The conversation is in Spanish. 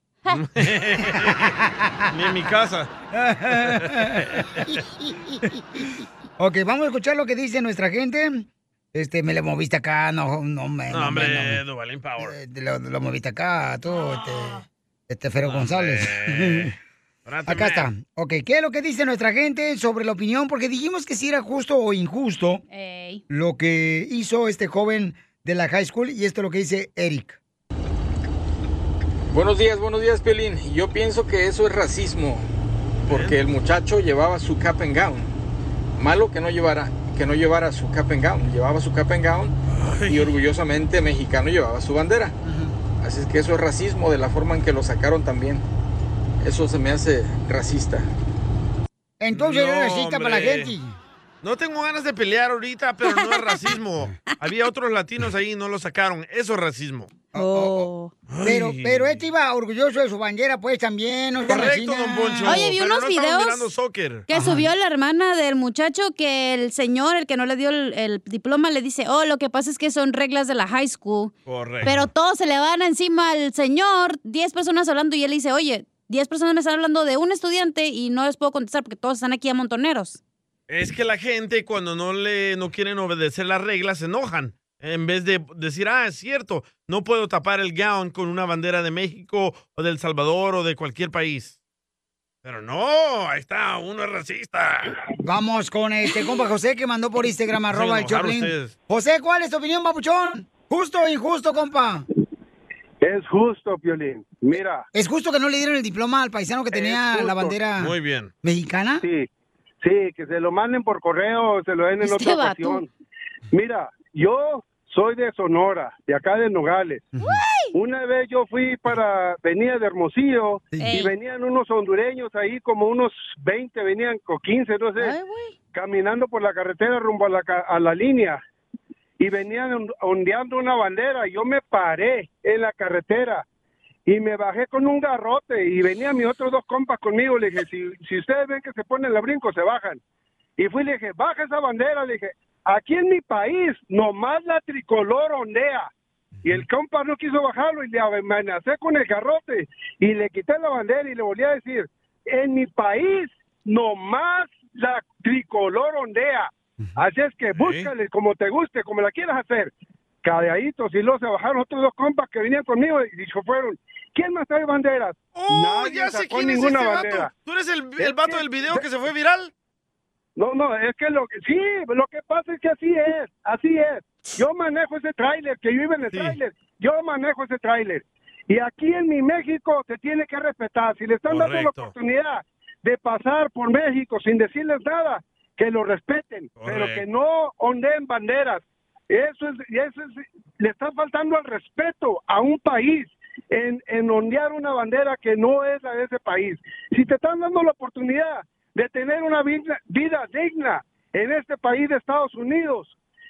Ni en mi casa. ok, vamos a escuchar lo que dice nuestra gente. Este, me lo moviste acá, no, no me. me- No, no me- hombre, Duvalín Power. te lo, lo moviste acá, tú, este, este Fero González. Acá está. Ok, ¿qué es lo que dice nuestra gente sobre la opinión? Porque dijimos que si era justo o injusto Ey. lo que hizo este joven de la high school y esto es lo que dice Eric. Buenos días, buenos días, Piolín. Yo pienso que eso es racismo, porque el muchacho llevaba su cap and gown. Malo que no llevara, que no llevara su cap and gown. Llevaba su cap and gown y orgullosamente mexicano llevaba su bandera. Así es que eso es racismo de la forma en que lo sacaron también. Eso se me hace racista. Entonces No, era racista para la hombre. gente. No tengo ganas de pelear ahorita, pero no es racismo. Había otros latinos ahí y no lo sacaron. Eso es racismo. Oh. Ay. Oh, Pero, pero este iba orgulloso de su bandera, pues también. No Correcto, don Poncho. Oye, vi pero unos no videos Estamos mirando soccer. Que subió la hermana del muchacho que el señor, el que no le dio el, el diploma, le dice, oh, lo que pasa es que son reglas de la high school. Correcto. Pero todos se le van encima al señor, 10 personas hablando y él dice, oye, 10 personas me están hablando de un estudiante y no les puedo contestar porque todos están aquí a montoneros. Es que la gente cuando no le no quieren obedecer las reglas se enojan. En vez de decir, ah, es cierto, no puedo tapar el gown con una bandera de México o del Salvador o de cualquier país. Pero no, ahí está, uno es racista. Vamos con este compa José que mandó por Instagram Se arroba el enojaron Choplin. ustedes. José, ¿cuál es tu opinión, papuchón? ¿Justo o injusto, compa? Es justo, Piolín. Mira. ¿Es justo que no le dieron el diploma al paisano que tenía la bandera? bien. ¿Mexicana? Sí. Sí, que se lo manden por correo o se lo den en Este otra vato. ocasión. Mira, yo soy de Sonora, de acá de Nogales. Una vez yo fui para, venía de Hermosillo y Ey. venían unos hondureños ahí, como unos 20, venían o 15, no sé, caminando por la carretera rumbo a la, ca- a la línea y venían on- ondeando una bandera. Yo me paré en la carretera y me bajé con un garrote y venían mis otros dos compas conmigo. Le dije, si, si ustedes ven que se ponen la brinco, se bajan. Y fui y le dije, baja esa bandera. Le dije, aquí en mi país nomás la tricolor ondea. Y el compa no quiso bajarlo y le amenacé con el garrote y le quité la bandera y le volví a decir, en mi país nomás la tricolor ondea. Así es que búscale como te guste, como la quieras hacer. Cadeitos y luego se bajaron otros dos compas que venían conmigo y se fueron. ¿Quién más trae banderas? Oh, Nadie ya sé sacó quién es ese ninguna vato. bandera. ¿Tú eres el, el vato del video que se fue viral? No, no, es que lo que sí, lo que pasa es que así es, así es. Yo manejo ese tráiler, que yo iba en el tráiler, yo manejo ese tráiler. Y aquí en mi México se tiene que respetar. Si le están dando la Correcto. oportunidad de pasar por México sin decirles nada, que lo respeten, pero que no ondeen banderas. Eso es, eso es- le está faltando al respeto a un país en, en ondear una bandera que no es la de ese país. Si te están dando la oportunidad de tener una vida, vida digna en este país de Estados Unidos,